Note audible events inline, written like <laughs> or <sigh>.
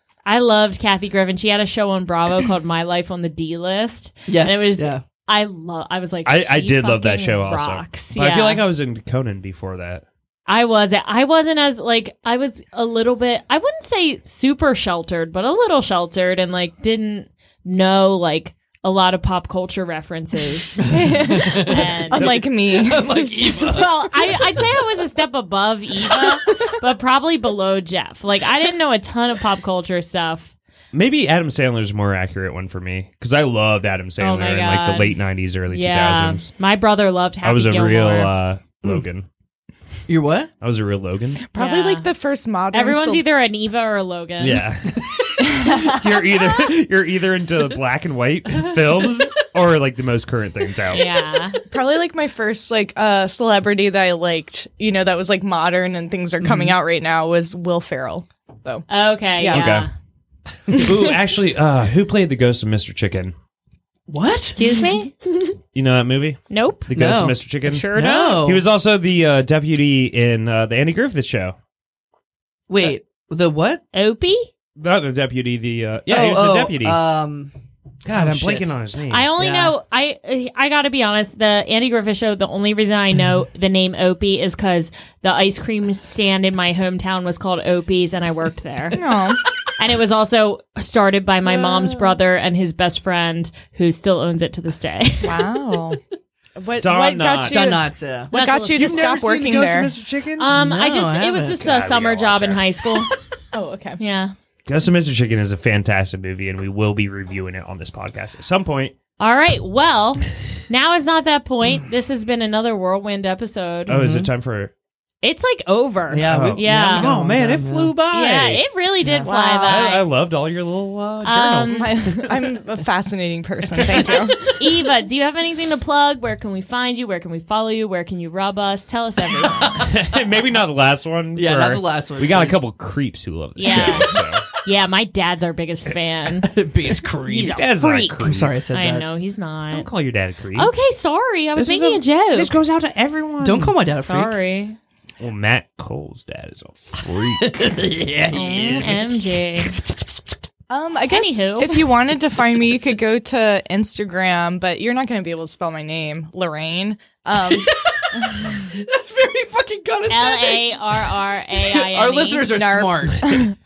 I loved Kathy Griffin. She had a show on Bravo called My Life on the D List. Yes. And it was- yeah. I love. I was like, I, I she did love that fucking show Rocks. also. But I feel Yeah. like I was in Conan before that. I wasn't. I wasn't as like I was a little bit. I wouldn't say super sheltered, but a little sheltered, and like didn't know like a lot of pop culture references. <laughs> and, Unlike me. like Eva. well, I, I'd say I was a step above Eva, but probably below Jeff. Like I didn't know a ton of pop culture stuff. Maybe Adam Sandler's a more accurate one for me because I loved Adam Sandler Oh my in like the God. late '90s, early yeah, 2000s. my brother loved Happy I was a Gilmore. Hmm. real uh, Logan. You're what? I was a real Logan. Probably Yeah. like the first modern. Everyone's cel- either an Eva or a Logan. Yeah. you're either you're either into black and white films or like the most current things out. Yeah. e-, probably like my first like uh celebrity that I liked. You know, that was like modern and things are coming out right now was Will Ferrell. Though Okay. Yeah. Yeah. Ooh, actually, uh, who played the ghost of Mr. Chicken? What? Excuse me? You know that movie, Nope. The Ghost No. of Mr. Chicken. Sure don't. No. He was also the uh, deputy in uh, the Andy Griffith Show. Wait. The what? Opie? Not the deputy. The uh, yeah, oh, he was oh, the deputy. Um. God, oh, I'm shit. blanking on his name. I only Yeah. know I I gotta be honest. The Andy Griffith Show. The only reason I know the name Opie is because the ice cream stand in my hometown was called Opie's, and I worked there. no, and it was also started by my mom's brother and his best friend, who still owns it to this day. <laughs> wow. What, what Don got you? Don Knotts, yeah. What got you to stop working there? Mr. Chicken? Um, I No, just I it was haven't. just God, a we summer gotta job watch in that. high school. Oh, okay. yeah. Ghost of Mr. Chicken is a fantastic movie, and we will be reviewing it on this podcast at some point. All right. Well, now is not that point. This has been another whirlwind episode. Oh, is it time for? It's like over. Yeah. Oh, we- Yeah. we got Oh one man, it done, yeah. flew by. Yeah, it really did fly Wow. I, I by. loved all your little uh, Um, journals. I'm a fascinating <laughs> person. Thank you. Eva, do you have anything to plug? Where can we find you? Where can we follow you? Where can you rub us? Tell us everything. <laughs> Maybe not the last one. Yeah, for- not the last one, We got a please. couple creeps who love this Yeah. show. So. yeah, my dad's our biggest fan. Biggest <laughs> He's creep. a Dad's not a freak. creep. I'm sorry I said I that. know he's not. Don't call your dad a creep. Okay, sorry. I was This is making a, joke. This goes out to everyone. Don't call my dad a freak. sorry. Well, Matt Cole's dad is a freak. <laughs> <laughs> yeah, he Oh, is. MJ. Um, I guess Anywho. if you wanted to find me, you could go to Instagram, but you're not going to be able to spell my name, Lorraine. Um, That's very fucking Oh. L condescending. A E, R R A I N. Our listeners are Narp. smart.